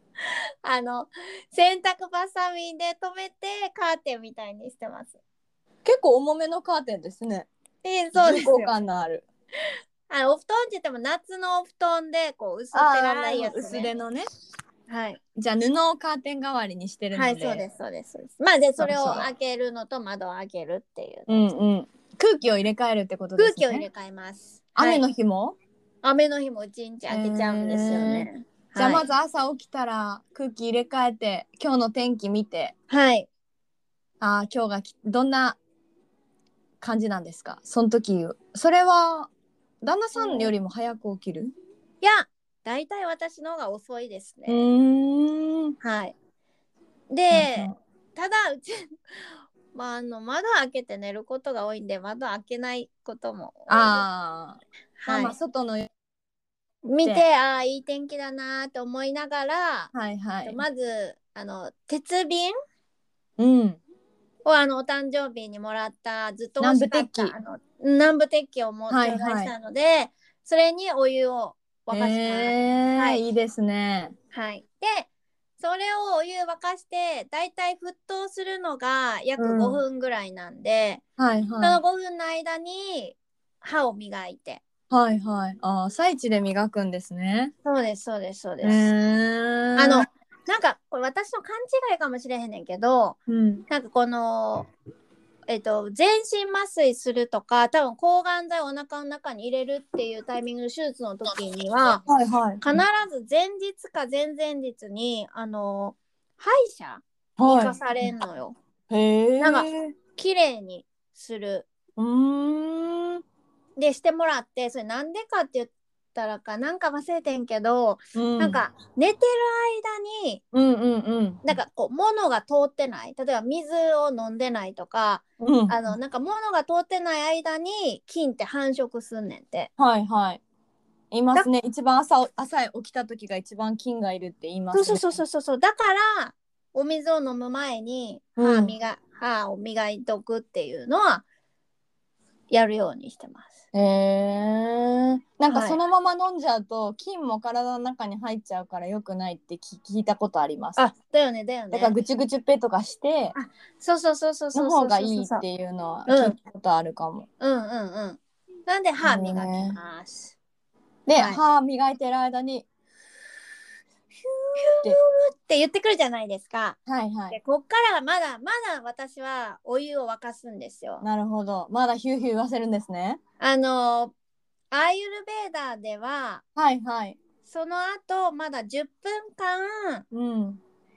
あの、洗濯バサミで留めてカーテンみたいにしてます。結構重めのカーテンですね。で、そうですよ重厚。感のある。あのお布団って言っても夏のお布団で、こう、薄手があないやあ、つ、ね。薄手のね。はい。じゃあ布をカーテン代わりにしてるので。はい、そうです、そうです。そうですまあ、で、それそをうそう開けるのと窓を開けるっていう。うんうん。空気を入れ替えるってことです空ね。気を入れ替えます。雨はい、の日も、雨の日も一日開けちゃうんですよね。じゃはいあまず朝起きたら空気入れ替えて今日の天気見てはい。ああ今日がきどんな感じなんですかその時それは旦那さんよりも早く起きるいや、大体私の方が遅いですね。んはい。で、ただうち まああの窓開けて寝ることが多いんで窓開けないことも多いですはああ、いまあまあ外の見てああいい天気だなと思いながら、はいはい。まずあの鉄瓶うん。をあのお誕生日にもらったずっと欲しかった南部鉄器あの南部鉄器をも頂はい戴はしいたので、それにお湯を沸かします、えー、はいいいですね。はい、でそれをお湯沸かしてだいたい沸騰するのが約うん5分ぐらいなんで、はいそのは5分の間に歯を磨いてい。はいはい。ああ、朝一で磨くんですね。そうですそうですそうでへす、ーあの、なんかこれ私の勘違いかもしれへんねんけどうん。なんかこのえっと全身麻酔するとか多分抗がん剤をお腹の中に入れるっていうタイミングの手術の時にははいはい。必ず前日か前々日にあの歯医者に行かはされんのよ、い。へえ。なんかう綺麗にするーん。でしてもらってそれなんでかって言ったらかなんか忘れてんけど、うんなん。か寝てる間にうんうんうん。なんかこう物が通ってない例えば水を飲んでないとか、うん。あのなんか物が通ってない間に菌って繁殖すんねんってはいはい。いますね。一番朝朝起きた時が一番菌がいるって言います、そうね。そうそうそうそうそうだからお水を飲む前にうん歯磨、歯を磨いとくっていうのはやるようにしてます。へえ。なんかはいそのまま飲んじゃうと、菌も体の中に入っちゃうから良くないって聞聞いたことあります。あだよねだよだねから。ぐちゅぐちゅっぺとかしてそうそうそうそうそのうそ方うがそういいそうっていうのはそうそう聞いたことあるかも。うんうんうん。なんで歯磨きます。で、はい歯磨いてる間に、って言ってくるじゃないですか。はいはい。でこっからはまだまだ私はお湯を沸かすんですよ。なるほど。まだヒューヒュー言わせるんですね。あのアーユルベーダーでははいはい。その後まだ10分間うん。